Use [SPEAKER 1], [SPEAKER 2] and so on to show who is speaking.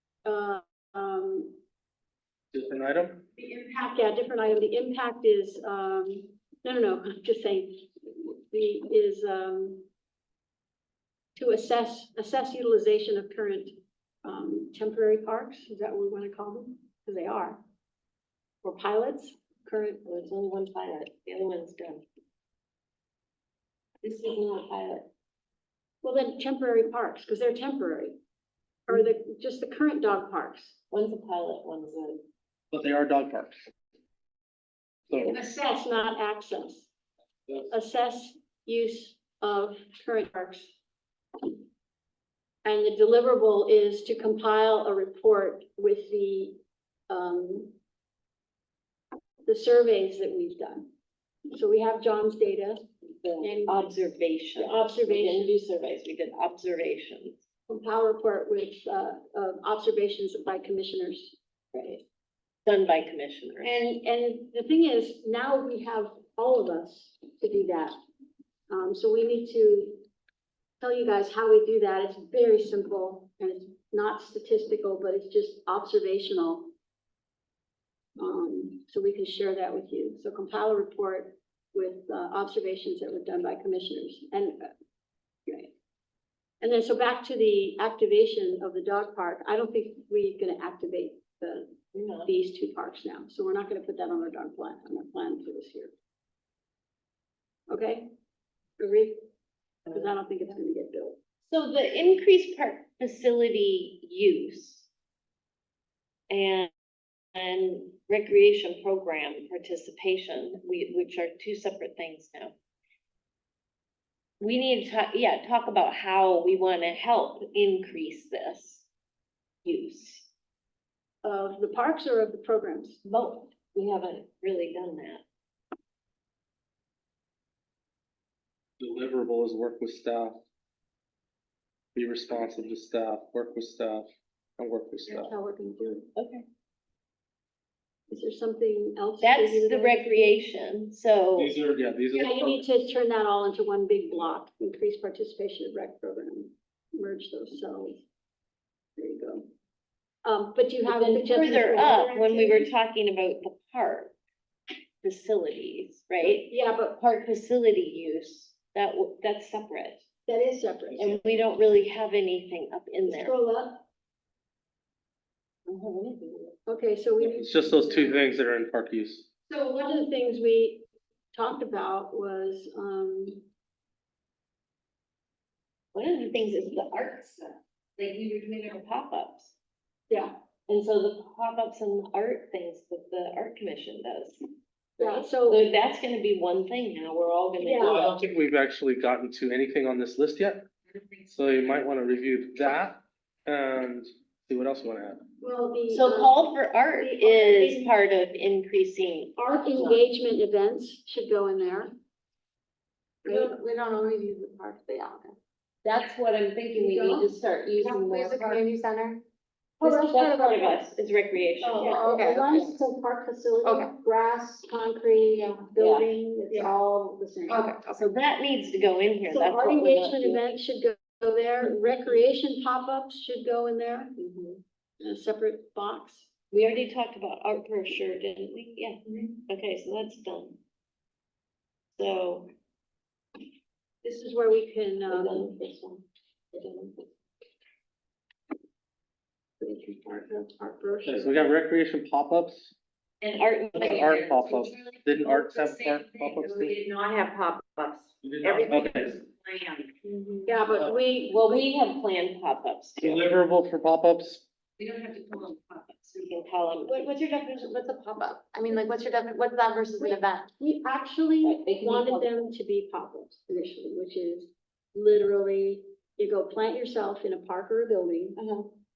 [SPEAKER 1] uh, um,
[SPEAKER 2] Different item?
[SPEAKER 1] the impact, yeah, different item, the impact is, um, no, no, no, I'm just saying, the, is, um, to assess, assess utilization of current, um, temporary parks, is that what we wanna call them? Because they are. Or pilots, current,
[SPEAKER 3] Well, There's only one pilot, the other one's done. This is not a pilot.
[SPEAKER 1] well then temporary parks, because they're temporary. Or the, just the current dog parks.
[SPEAKER 3] One's a pilot, one's a.
[SPEAKER 2] But they are dog parks. So,
[SPEAKER 1] Assess, not access.
[SPEAKER 2] Yes.
[SPEAKER 1] Assess use of current parks. And the deliverable is to compile a report with the, um, the surveys that we've done. So we have John's data,
[SPEAKER 3] the
[SPEAKER 1] And-
[SPEAKER 3] observation.
[SPEAKER 1] The observation.
[SPEAKER 3] We didn't do surveys, we did observations.
[SPEAKER 1] compile report with, uh, uh, observations by commissioners.
[SPEAKER 3] Right. Done by commissioners.
[SPEAKER 1] And, and the thing is, now we have all of us to do that. Um, so we need to tell you guys how we do that. It's very simple and it's not statistical, but it's just observational. Um, so we can share that with you. So compile a report with, uh, observations that were done by commissioners and, uh, right. And then, so back to the activation of the dog park, I don't think we're gonna activate the
[SPEAKER 3] We're not.
[SPEAKER 1] these two parks now, so we're not gonna put that on our darn plan, on our plan for this year. Okay, agree? Cause I don't think it's gonna get built.
[SPEAKER 3] So the increased park facility use and, and recreation program participation, we, which are two separate things now. We need to talk, yeah, talk about how we want to help increase this use.
[SPEAKER 1] Of the parks or of the programs?
[SPEAKER 3] Both, we haven't really done that.
[SPEAKER 2] deliverable is work with staff. Be responsive to staff, work with staff, and work with
[SPEAKER 1] That's
[SPEAKER 2] staff.
[SPEAKER 1] how we're gonna do
[SPEAKER 3] Okay.
[SPEAKER 1] it. Is there something else? for
[SPEAKER 3] That's
[SPEAKER 1] you
[SPEAKER 3] the
[SPEAKER 1] guys?
[SPEAKER 3] recreation, so,
[SPEAKER 2] These are, yeah, these are.
[SPEAKER 1] Yeah,
[SPEAKER 2] the
[SPEAKER 1] you need to turn that all into one big block, increase participation of rec program, merge those cells. There you go. Um, but you
[SPEAKER 3] but
[SPEAKER 1] have.
[SPEAKER 3] then
[SPEAKER 1] suggestions
[SPEAKER 3] further
[SPEAKER 1] for other
[SPEAKER 3] up, when we were
[SPEAKER 1] activities?
[SPEAKER 3] talking about the park facilities, right?
[SPEAKER 1] Yeah, but
[SPEAKER 3] park facility use, that, w- that's separate.
[SPEAKER 1] that is separate.
[SPEAKER 3] And we don't really have anything up in there.
[SPEAKER 1] Scroll up, okay, so we.
[SPEAKER 2] It's just those two things that are in park use.
[SPEAKER 1] So one of the things we talked about was, um,
[SPEAKER 3] One of the things is the art stuff, like we were doing our pop-ups.
[SPEAKER 1] yeah,
[SPEAKER 3] And so the pop-ups and the art things that the art commission does.
[SPEAKER 1] yeah, so,
[SPEAKER 3] So that's gonna be one thing now, we're all gonna
[SPEAKER 1] Yeah.
[SPEAKER 2] Well, I
[SPEAKER 3] do.
[SPEAKER 2] don't think we've actually gotten to anything on this list yet, so you might wanna review that and see what else you wanna add.
[SPEAKER 1] well, the.
[SPEAKER 3] it. So
[SPEAKER 1] um,
[SPEAKER 3] call for art
[SPEAKER 1] The art
[SPEAKER 3] is
[SPEAKER 1] is-
[SPEAKER 3] part of increasing.
[SPEAKER 1] Art engagement events should go in there.
[SPEAKER 4] We don't, we don't always use the park, they all do.
[SPEAKER 3] That's what I'm thinking,
[SPEAKER 4] we need
[SPEAKER 3] to start
[SPEAKER 4] There's a community center.
[SPEAKER 1] Oh,
[SPEAKER 3] That's
[SPEAKER 1] that's part of
[SPEAKER 3] part of
[SPEAKER 1] our-
[SPEAKER 3] us, is recreation.
[SPEAKER 1] Yeah,
[SPEAKER 4] Oh,
[SPEAKER 1] uh,
[SPEAKER 4] okay,
[SPEAKER 1] as long as
[SPEAKER 4] okay.
[SPEAKER 1] it's a park facility,
[SPEAKER 4] Okay.
[SPEAKER 1] grass, concrete, building, it's
[SPEAKER 4] Yeah.
[SPEAKER 1] all the same.
[SPEAKER 3] So that needs to go in here,
[SPEAKER 1] So
[SPEAKER 3] that's what
[SPEAKER 1] art
[SPEAKER 3] we're not
[SPEAKER 1] engagement
[SPEAKER 3] doing.
[SPEAKER 1] events should go- go there, recreation pop-ups should go in there,
[SPEAKER 3] Mhm.
[SPEAKER 1] in a separate box.
[SPEAKER 3] We already talked about art for sure, didn't we? Yeah, okay, so that's done. So.
[SPEAKER 1] This is where we can,
[SPEAKER 3] we're
[SPEAKER 1] um,
[SPEAKER 3] done with this one. We're done with this.
[SPEAKER 1] we can start the art brochure.
[SPEAKER 2] Okay, so we got recreation pop-ups,
[SPEAKER 3] And art.
[SPEAKER 2] What about art pop-ups? Didn't arts have park pop-ups?
[SPEAKER 4] We did not have pop-ups. Everything
[SPEAKER 2] Okay,
[SPEAKER 4] was planned.
[SPEAKER 3] Mhm.
[SPEAKER 1] Yeah, but we,
[SPEAKER 3] Well, we have planned pop-ups too,
[SPEAKER 2] deliverable for pop-ups,
[SPEAKER 4] We don't have to call them pop-ups.
[SPEAKER 3] so you can call them.
[SPEAKER 4] What, what's your definition, what's a pop-up? I mean, like, what's your definition, what's that versus an event?
[SPEAKER 1] We actually
[SPEAKER 3] Right, they can be
[SPEAKER 1] wanted
[SPEAKER 3] public.
[SPEAKER 1] them to be pop-ups initially, which is literally, you go plant yourself in a park or a building
[SPEAKER 3] Mm-hmm.